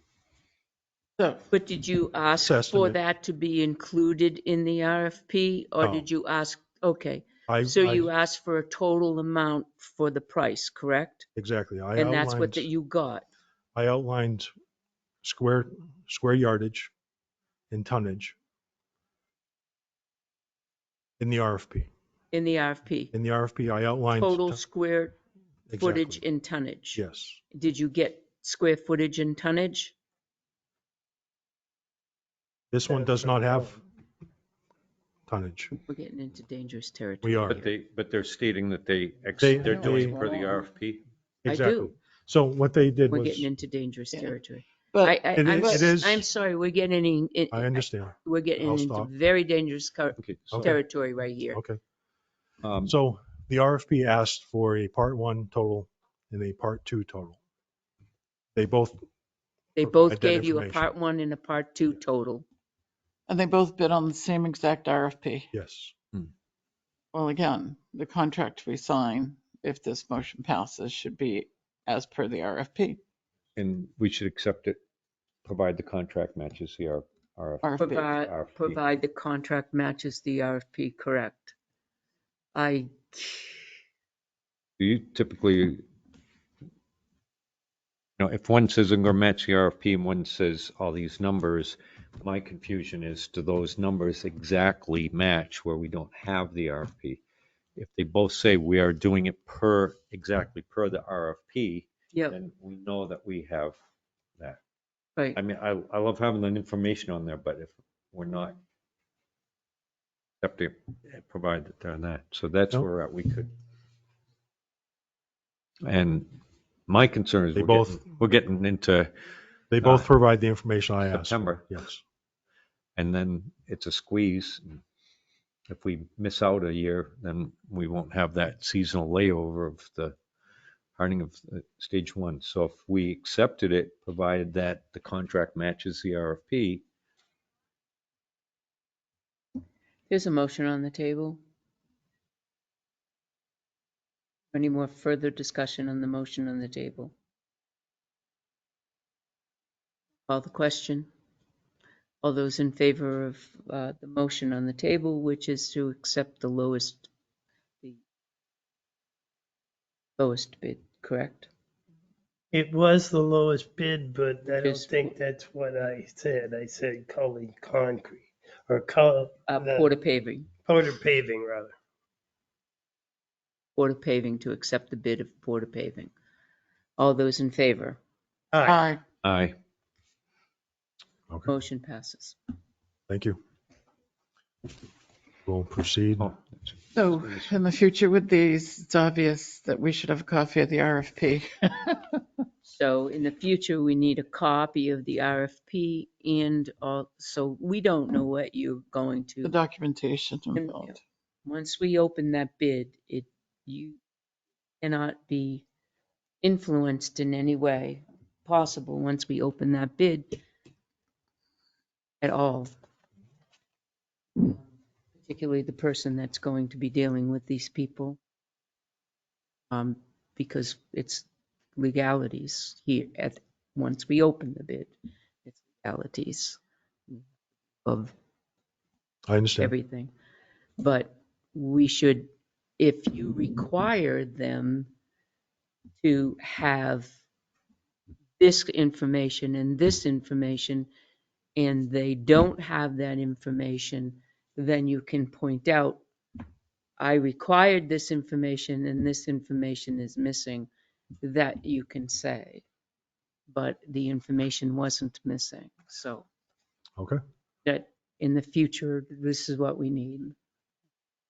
So, But did you ask for estimate. that to be included in the RFP or No. did you ask, okay, I- so I- you asked for a total amount for the price, correct? Exactly. I And that's what outlined, that you got. I outlined square, square yardage and tonnage in the RFP. in the RFP, In the RFP, I outlined. total ton- square footage exactly. and tonnage. Yes. Did you get square footage and tonnage? This one does not have tonnage. We're getting into dangerous territory. We are. But they, but they're stating that they, ex- They- they're doing they- for the RFP. I Exactly. do. So what they did We're was, getting into dangerous Yeah. territory. I, but I, It I'm, is- s- it is- I'm sorry, we're getting, in- I understand. we're getting I'll into stop. very dangerous co- Okay. Okay. territory right here. Okay. Um, So the RFP asked for a part one total and a part two total. They both, They provide both that gave you a information. part one and a part two total. and they both bid on the same exact RFP. yes, Well, again, the contract we sign, if this motion passes, should be as per the RFP. and we should accept it, provide the contract matches the R- RFP. RFP. Provide, RFP. provide the contract matches the RFP, correct? I, Do you typically, you know, if one says I'm going to match the RFP and one says all these numbers, my confusion is, do those numbers exactly match where we don't have the RFP? If they both say we are doing it per, exactly per the RFP, yeah, then we know that we have that. right. I mean, I, I love having that information on there, but if we're not, have to provide that they're not. So that's Nope. where we're at. we could. And my concern is They we're both- getting, we're getting into they both Ah. provide the information I asked. for. September Yes, and then it's a squeeze. If we miss out a year, then we won't have that seasonal layover of the hiring of uh, stage one. So if we accepted it, provided that the contract matches the RFP, There's a motion on the table. Any more further discussion on the motion on the table? Call the question. All those in favor of uh, the motion on the table, which is to accept the lowest, the lowest bid, correct? It was the lowest bid, but I don't Because- think that's what I said. I said calling concrete or call Uh, the- Porter paving, Porter paving rather. Porter paving to accept the bid of Porter paving. All those in favor? Aye. Aye. aye. okay, Motion passes. thank you. We'll proceed. Oh, that's- So in the future with these, it's obvious that we should have a copy of the RFP. So in the future, we need a copy of the RFP and all, so we don't know what you're going The to. documentation involved. Once we open that bid, it, you cannot be influenced in any way possible once we open that bid at all. Particularly the person that's going to be dealing with these people. Um, because it's legalities here at, once we open the bid, it's legalities of I understand. everything. But we should, if you require them to have this information and this information, and they don't have that information, then you can point out, I required this information and this information is missing, that you can say. But the information wasn't missing, so Okay, that in the future, this is what we need.